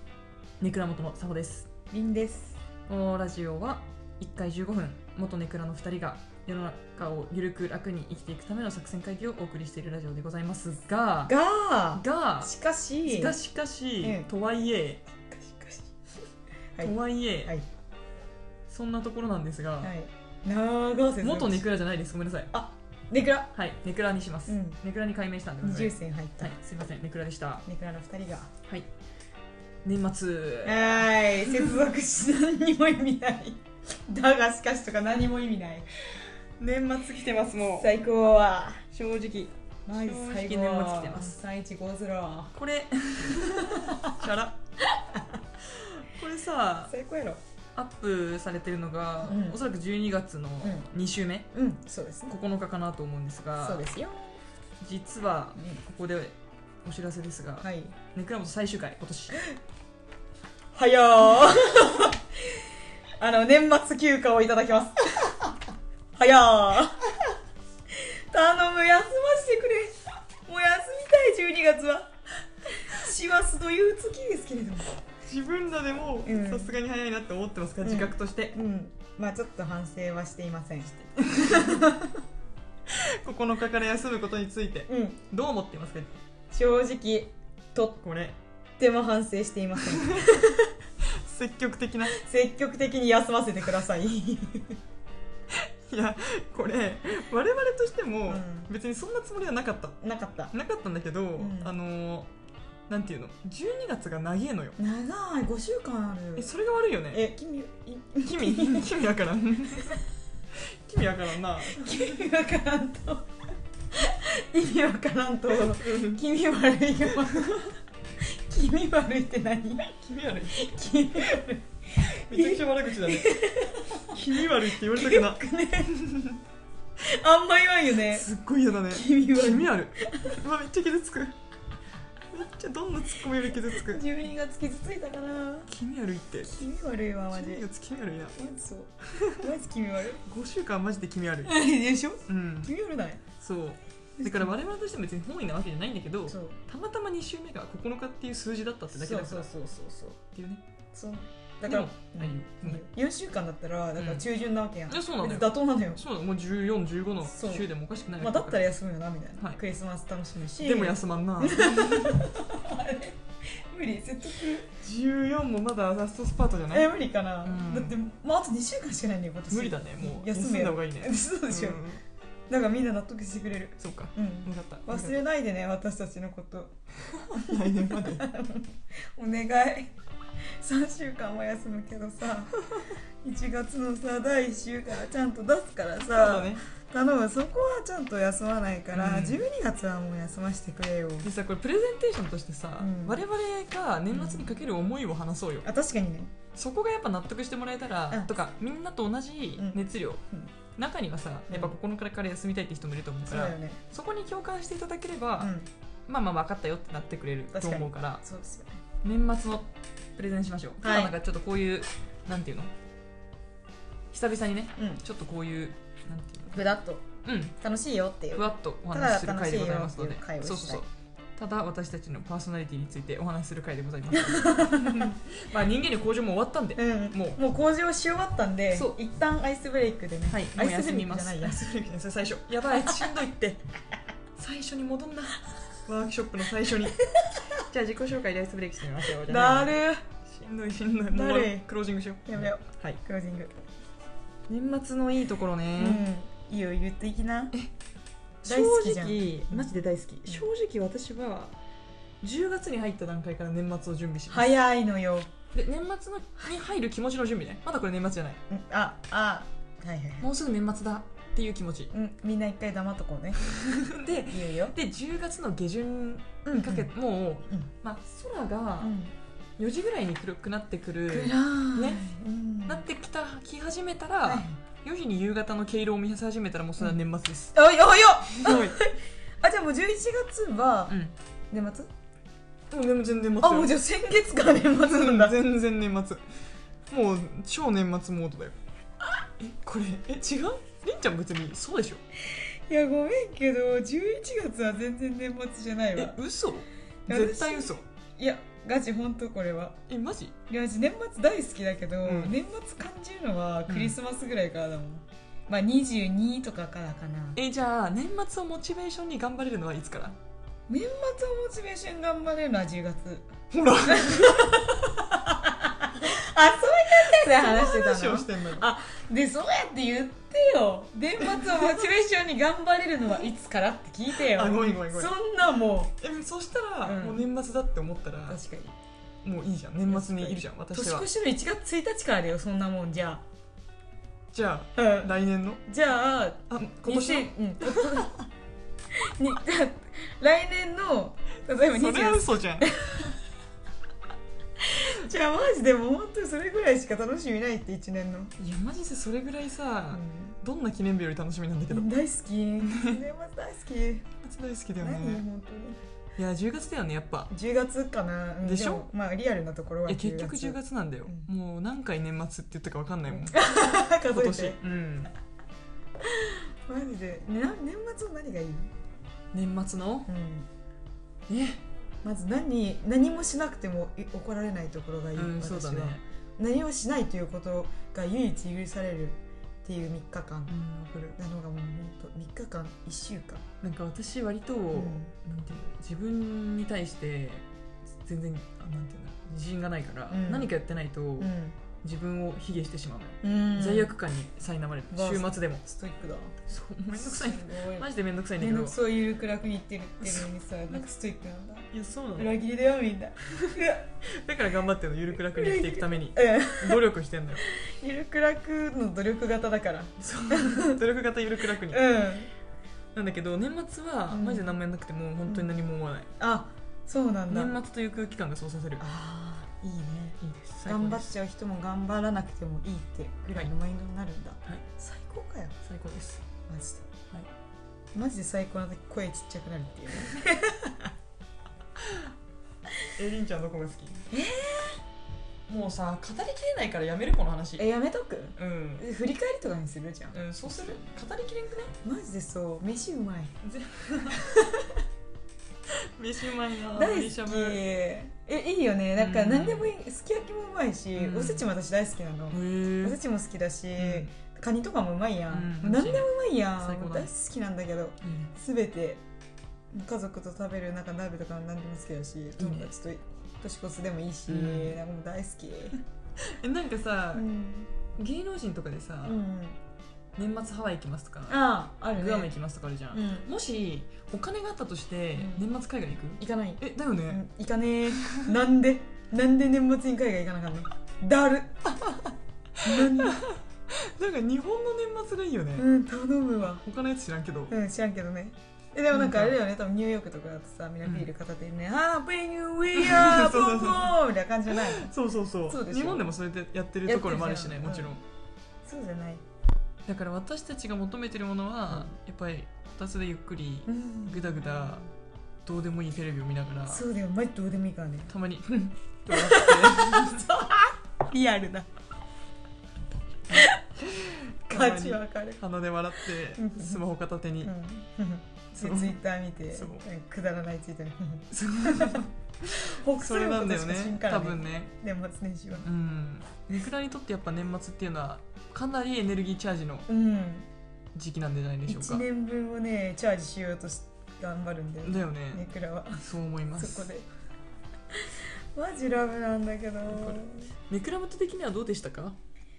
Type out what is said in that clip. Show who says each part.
Speaker 1: ネクラ元のさほです。
Speaker 2: りんです。
Speaker 1: このラジオは1回15分、元ネクラの2人が世の中をゆるく楽に生きていくための作戦会議をお送りしているラジオでございますが、
Speaker 2: が、
Speaker 1: が、
Speaker 2: しかし、
Speaker 1: しかしかし、
Speaker 2: ええ
Speaker 1: とはいえ、
Speaker 2: しかし、はい
Speaker 1: とはいえ、
Speaker 2: はい
Speaker 1: そんなところなんですが、
Speaker 2: はい。長瀬
Speaker 1: 元ネクラじゃないです。ごめんなさい。
Speaker 2: ネクラ。
Speaker 1: はい、ネクラにします。
Speaker 2: うん
Speaker 1: ネクラに改名したんでご
Speaker 2: 二
Speaker 1: ざいま
Speaker 2: 重
Speaker 1: す。
Speaker 2: 線入った、
Speaker 1: はい、すいません、ネクラでした。
Speaker 2: ネクラの二人が。
Speaker 1: はい。年末。
Speaker 2: はい、接続し、何にも意味ない。だが、しかしとか、何も意味ない。
Speaker 1: 年末来てます、も
Speaker 2: 最高は。
Speaker 1: う。正直。
Speaker 2: マジ
Speaker 1: 正
Speaker 2: 最
Speaker 1: 直年
Speaker 2: 高。
Speaker 1: 末来てます。
Speaker 2: 三一五ゼロ。
Speaker 1: これ チャラこれさ
Speaker 2: 最高やろ。
Speaker 1: アップされてるのが、
Speaker 2: うん
Speaker 1: おそらく12月の2週目、
Speaker 2: うん、そうですね。
Speaker 1: 9日かなと思うんです
Speaker 2: そう
Speaker 1: が
Speaker 2: ですよ。
Speaker 1: 実は
Speaker 2: ね
Speaker 1: ここでお知らせですが、
Speaker 2: はい。
Speaker 1: ネクラモト最終回今年
Speaker 2: はやー あの年末休暇をいただきますはやー頼む休ませてくれもう休みたい12月は師走という月ですけれども
Speaker 1: 自分らでも
Speaker 2: うん
Speaker 1: さすがに早いなって思ってますから、
Speaker 2: うん
Speaker 1: 自覚として
Speaker 2: うんまあちょっと反省はしていません
Speaker 1: 9日から休むことについて
Speaker 2: うん
Speaker 1: どう思ってますか
Speaker 2: 正直と
Speaker 1: これ
Speaker 2: っても反省していません
Speaker 1: 積極的な
Speaker 2: 積極的に休ませてください
Speaker 1: いやこれ我々としても
Speaker 2: うん
Speaker 1: 別にそんなつもりはなかった
Speaker 2: なかった
Speaker 1: なかったんだけど、
Speaker 2: ん
Speaker 1: あのーなんていうの12月が長えのよ
Speaker 2: 長い5週間あ
Speaker 1: え
Speaker 2: る
Speaker 1: それが悪いよね
Speaker 2: え君い
Speaker 1: 君君やからん君やからんな
Speaker 2: 意味わからんと意味わからんと君悪いよ君悪いって何
Speaker 1: 君悪い
Speaker 2: 君悪い
Speaker 1: めちゃくちゃ悪口だね君悪いって言われたくな
Speaker 2: くねあんま言わんよね
Speaker 1: すっごい嫌だね
Speaker 2: 君悪い
Speaker 1: 君悪いうわめっちゃ傷つくめっちゃどんなツッコミより傷つく
Speaker 2: 12月傷ついたかな
Speaker 1: 君悪いって
Speaker 2: 君悪いわマジ
Speaker 1: 12月君悪いな
Speaker 2: そうマジ君悪
Speaker 1: 5週間マジで君悪い
Speaker 2: いでしょ
Speaker 1: うん
Speaker 2: 君悪ない
Speaker 1: そうだから我々としても別に本意なわけじゃないんだけど
Speaker 2: そう
Speaker 1: たまたま2週目が9日っていう数字だったってだけだか
Speaker 2: そう
Speaker 1: らっ
Speaker 2: そうそうそう
Speaker 1: ていうね
Speaker 2: そうだから
Speaker 1: でも何よ
Speaker 2: 4週間だったらだから中旬なわけやん、
Speaker 1: いやそうなのよ
Speaker 2: 別に妥当なのよ
Speaker 1: そうだもう1415の
Speaker 2: そう
Speaker 1: 週でもおかしくない
Speaker 2: まあ、だったら休むよなみたいな、
Speaker 1: はい
Speaker 2: クリスマス楽しむし
Speaker 1: でも休まん な
Speaker 2: 無理説得
Speaker 1: 14もまだラストスパートじゃない
Speaker 2: え無理かな、
Speaker 1: うん
Speaker 2: だってまああと2週間しかないんだよ今年
Speaker 1: 無理だねもう
Speaker 2: 休
Speaker 1: 休
Speaker 2: め
Speaker 1: んだ
Speaker 2: よ
Speaker 1: 方がいいね
Speaker 2: そうでしょ、
Speaker 1: うん
Speaker 2: だからみんな納得してくれる
Speaker 1: そうか
Speaker 2: うん
Speaker 1: 分かった
Speaker 2: 忘れないでね私たちのこと
Speaker 1: 来年まで
Speaker 2: お願い3週間は休むけどさ1月のさ第1週からちゃんと出すから
Speaker 1: そうだ
Speaker 2: さ、
Speaker 1: ね
Speaker 2: 頼むそこはちゃんと休まないから、
Speaker 1: うん
Speaker 2: 12月はもう休ませてくれよ
Speaker 1: でさこれプレゼンテーションとしてさ、
Speaker 2: うん
Speaker 1: 我々が年末にかける思いを話そうよ、
Speaker 2: あ確かにね
Speaker 1: そこがやっぱ納得してもらえたら、
Speaker 2: うん
Speaker 1: とかみんなと同じ熱量、
Speaker 2: うん
Speaker 1: 中にはさやっぱ9日から休みたいって人もいると思うか
Speaker 2: そう
Speaker 1: ら、
Speaker 2: だよね
Speaker 1: そこに共感していただけれ
Speaker 2: う
Speaker 1: ば、
Speaker 2: ん
Speaker 1: まあまあ分かったよってなってくれると思うから
Speaker 2: そうですよね
Speaker 1: 年末のプレゼンしましょう、
Speaker 2: はい
Speaker 1: 今なんかちょっとこういうなんていうの久々にね
Speaker 2: うん
Speaker 1: ちょっとこういうなんていう
Speaker 2: ふだっと
Speaker 1: のうん
Speaker 2: 楽しいよっていう
Speaker 1: ふわっとお話しする回でございますので
Speaker 2: ただ楽しいよっていう会をした
Speaker 1: そうそうそ
Speaker 2: い
Speaker 1: うただ私たちのパーソナリティについてお話しする回でござい ますまあ人間の向上も終わったんで、
Speaker 2: うん、
Speaker 1: もう
Speaker 2: もう工事をし終わったんで
Speaker 1: そう
Speaker 2: 一旦アイスブレイクでね、
Speaker 1: はいも
Speaker 2: アイ
Speaker 1: う
Speaker 2: ス
Speaker 1: 休
Speaker 2: ブレ
Speaker 1: み
Speaker 2: イク
Speaker 1: ま
Speaker 2: じゃ
Speaker 1: す
Speaker 2: ないや
Speaker 1: 休みます最初やばいしんどい って最初に戻んなワークショップの最初にじゃあ自己紹介でアイスブレイクしてみましょうじゃあ
Speaker 2: だる
Speaker 1: しんどいしんどいもう
Speaker 2: だるい
Speaker 1: クロージングしよう
Speaker 2: やめよ
Speaker 1: うはい
Speaker 2: クロージング、
Speaker 1: 年末のいいところ
Speaker 2: う
Speaker 1: ね、
Speaker 2: んいいよ言っていきな
Speaker 1: 正
Speaker 2: 大好きじゃん
Speaker 1: 直マジで大好き、
Speaker 2: ん
Speaker 1: 正直私は10月に入った段階から年末を準備します、
Speaker 2: 早いのよ
Speaker 1: で年末のに入る気持ちの準備ねまだこれ年末じゃない
Speaker 2: うんああはいはいはい
Speaker 1: もうすぐ年末だっていう気持ち
Speaker 2: うん、みんな一回黙っとこうね
Speaker 1: で
Speaker 2: 言うよ
Speaker 1: で10月の下旬
Speaker 2: う
Speaker 1: にかけ、
Speaker 2: う
Speaker 1: もう、
Speaker 2: うん
Speaker 1: まあ、空が
Speaker 2: うん
Speaker 1: 4時ぐらいに黒くなってくる、
Speaker 2: 暗い
Speaker 1: ね
Speaker 2: うん
Speaker 1: なってきたき始めたら、
Speaker 2: はい
Speaker 1: 4時に夕方の毛色を見せ始めたらもうそれは年末です、
Speaker 2: あいや早っ
Speaker 1: すごい、
Speaker 2: あじゃあもう11月は
Speaker 1: う
Speaker 2: 年末
Speaker 1: ん、もう全然年末
Speaker 2: あもうじゃあ先月から年末なんだ
Speaker 1: 全然年末もう超年末モードだよえこれえ違うりんちゃん別にそうでしょ
Speaker 2: いやごめんけど11月は全然年末じゃない
Speaker 1: え
Speaker 2: わ
Speaker 1: 嘘
Speaker 2: や
Speaker 1: 絶対嘘
Speaker 2: いやガチ本当これは
Speaker 1: えマジ
Speaker 2: いや私年末大好きだけど、
Speaker 1: うん
Speaker 2: 年末感じるのはクリスマスぐらいからだもん、まあ22とかからかな
Speaker 1: えじゃあ年末をモチベーションに頑張れるのはいつから
Speaker 2: 年末をモチベーション頑張れるのは10月
Speaker 1: ほら
Speaker 2: あそうやって話してたの
Speaker 1: 話をしてんのよ
Speaker 2: あでそうやって言ってよ年末をモチベーションに頑張れるのはいつからって聞いてよ
Speaker 1: あごめんごめんごめん
Speaker 2: そんなも
Speaker 1: えそしたら、
Speaker 2: う
Speaker 1: も
Speaker 2: ん
Speaker 1: う年末だって思ったら
Speaker 2: う確かに
Speaker 1: もういいじゃん年末にいるじゃん私
Speaker 2: 年
Speaker 1: は
Speaker 2: 越しの1月1日からだよそんなもんじゃ
Speaker 1: じゃ
Speaker 2: あ、
Speaker 1: あ来年の
Speaker 2: じゃあ
Speaker 1: あ今年の
Speaker 2: 2000うん に来年の例えば
Speaker 1: それは
Speaker 2: 20
Speaker 1: 嘘じゃん
Speaker 2: じゃあマジでもう本当にそれぐらいしか楽しみないって1年の、
Speaker 1: いやマジでそれぐらいさ、
Speaker 2: う
Speaker 1: どんな記念日より楽しみなんだけど
Speaker 2: ん、大好 き年末大好き
Speaker 1: 年末大好きだよ
Speaker 2: 何
Speaker 1: ね
Speaker 2: 本当に
Speaker 1: いや10月だよねやっぱ
Speaker 2: 10月かなうん
Speaker 1: でしょ
Speaker 2: もまあリアルなところはい
Speaker 1: や結局10月なんだよ、
Speaker 2: う
Speaker 1: もう何回年末って言ったか分かんないもん
Speaker 2: 数
Speaker 1: 今
Speaker 2: え
Speaker 1: 年
Speaker 2: て
Speaker 1: うん
Speaker 2: マジでな年末は何がいい、
Speaker 1: 年末の
Speaker 2: うん、
Speaker 1: え
Speaker 2: まず何何もしなくてもい怒られないところがいい、
Speaker 1: うんそうだね
Speaker 2: 私は何もしないということが唯一許されるっていう3日
Speaker 1: う
Speaker 2: 間
Speaker 1: んわかる
Speaker 2: なのがもう本当3日間1週間
Speaker 1: なんか私割と、
Speaker 2: ん
Speaker 1: なんていうの自分に対して全然あなんていうの自信がないから、
Speaker 2: うん
Speaker 1: 何かやってないと、自分を卑下してしまうのよ、
Speaker 2: うん
Speaker 1: 罪悪感に苛まれる
Speaker 2: うわ
Speaker 1: 週末でも
Speaker 2: ストイックだ
Speaker 1: そうめんどくさい
Speaker 2: すごい
Speaker 1: マジでめんどくさいんだ
Speaker 2: め
Speaker 1: け
Speaker 2: ん
Speaker 1: ど
Speaker 2: どくそういう楽に言ってるっていうのにさなんかストイックなんだ
Speaker 1: いやそうなの
Speaker 2: 裏切りだよみんな
Speaker 1: だから頑張ってるのゆるく楽に生きていくため に
Speaker 2: う
Speaker 1: 努力してんのよ
Speaker 2: んゆるく楽の努力型だから
Speaker 1: そう 努力型ゆるく楽に
Speaker 2: うん
Speaker 1: なんだけど年末は
Speaker 2: うん
Speaker 1: マジで何もやんなくても本当に何も思わない、
Speaker 2: あそうなんだ
Speaker 1: 年末という空気感がそうさせる
Speaker 2: ああいいね
Speaker 1: いいです最高
Speaker 2: 頑張
Speaker 1: で
Speaker 2: っ
Speaker 1: す
Speaker 2: ちゃう人も頑張らなくてもいいってぐらいのマインドになるんだ、
Speaker 1: はい
Speaker 2: 最高かよ
Speaker 1: 最高です
Speaker 2: マジで、
Speaker 1: はい
Speaker 2: マジで最高な時声ちっちゃくなるっていうね
Speaker 1: えりんちゃんどこが好きええもうさ語りきれないからやめるこの話
Speaker 2: えやめとく
Speaker 1: うん、
Speaker 2: 振り返りとかにするじゃん
Speaker 1: うん、そうする語りきれんくない
Speaker 2: マジでそう飯うまい
Speaker 1: 飯うまいな
Speaker 2: 大好きえいいよねなんか
Speaker 1: うん
Speaker 2: 何でもいいすき焼きもうまいし、
Speaker 1: うん
Speaker 2: おせちも私大好きなの、おせ
Speaker 1: え
Speaker 2: ちも好きだし、
Speaker 1: え
Speaker 2: カニとかもうまいやん、も
Speaker 1: う
Speaker 2: うん何でもうまいや
Speaker 1: 最
Speaker 2: ん
Speaker 1: 高だ
Speaker 2: もう大好きなんだけど全て家族と食べるなんか鍋とかも何でも好きだし友達と年越すでもいいし、
Speaker 1: うん
Speaker 2: なんかもう大好き、
Speaker 1: えなんかさ
Speaker 2: うん
Speaker 1: 芸能人とかでさ
Speaker 2: うん、
Speaker 1: 年末ハワイ行きますとか
Speaker 2: あああるね
Speaker 1: グアム行きますとかあるじゃ
Speaker 2: うん
Speaker 1: んもしお金があったとして
Speaker 2: うん
Speaker 1: 年末海外行く
Speaker 2: 行かない
Speaker 1: えだよ
Speaker 2: う
Speaker 1: ね
Speaker 2: ん行かねえなんでなんで年末に海外行かなかったのだるなんで
Speaker 1: なんか日本の年末がいいよね
Speaker 2: うん頼むわ
Speaker 1: 他のやつ知らんけど
Speaker 2: うん知らんけどねえでもなんかあれだよね多分ニューヨークとかだとさみんなビール片手にね「ハーピーニューウィーアー
Speaker 1: そ
Speaker 2: ボ
Speaker 1: うそうそう
Speaker 2: ンボン!」みたいな感じじゃないの
Speaker 1: そうそうそ
Speaker 2: そうで
Speaker 1: う
Speaker 2: すよ
Speaker 1: 日本でもそれでやってるところもあるしね
Speaker 2: やって
Speaker 1: も
Speaker 2: るじ
Speaker 1: ち
Speaker 2: ゃん
Speaker 1: ろん
Speaker 2: そうじゃない
Speaker 1: だから私たちが求めてるものはやっぱり2つでゆっくり
Speaker 2: うん
Speaker 1: ぐだぐだどうでもいいテレビを見ながら
Speaker 2: そうだよマジどうでもいいからね
Speaker 1: たまに「ふん」って笑って
Speaker 2: リアルだ
Speaker 1: ガ
Speaker 2: ガ
Speaker 1: チ
Speaker 2: チ
Speaker 1: わ
Speaker 2: わかる
Speaker 1: 鼻で笑ってスマホ片手
Speaker 2: う
Speaker 1: に
Speaker 2: んツ
Speaker 1: そ
Speaker 2: イ
Speaker 1: う
Speaker 2: ッター見て
Speaker 1: そう
Speaker 2: くだらないツイートに
Speaker 1: そう
Speaker 2: 北
Speaker 1: それなんだよ
Speaker 2: 斎王としか知ん
Speaker 1: ね
Speaker 2: から
Speaker 1: 多分ね
Speaker 2: 年末年始は
Speaker 1: うんネクラにとってやっぱ年末っていうのはかなりエネルギーチャージの
Speaker 2: うん
Speaker 1: 時期なんじゃないでしょう
Speaker 2: 1
Speaker 1: か
Speaker 2: 年分をねチャージしようとし頑張るんだよ
Speaker 1: だ
Speaker 2: ね
Speaker 1: よね
Speaker 2: ネクラは
Speaker 1: そう思います
Speaker 2: そこでマジラブなんだけど
Speaker 1: かるネクラムト的にはどうでしたか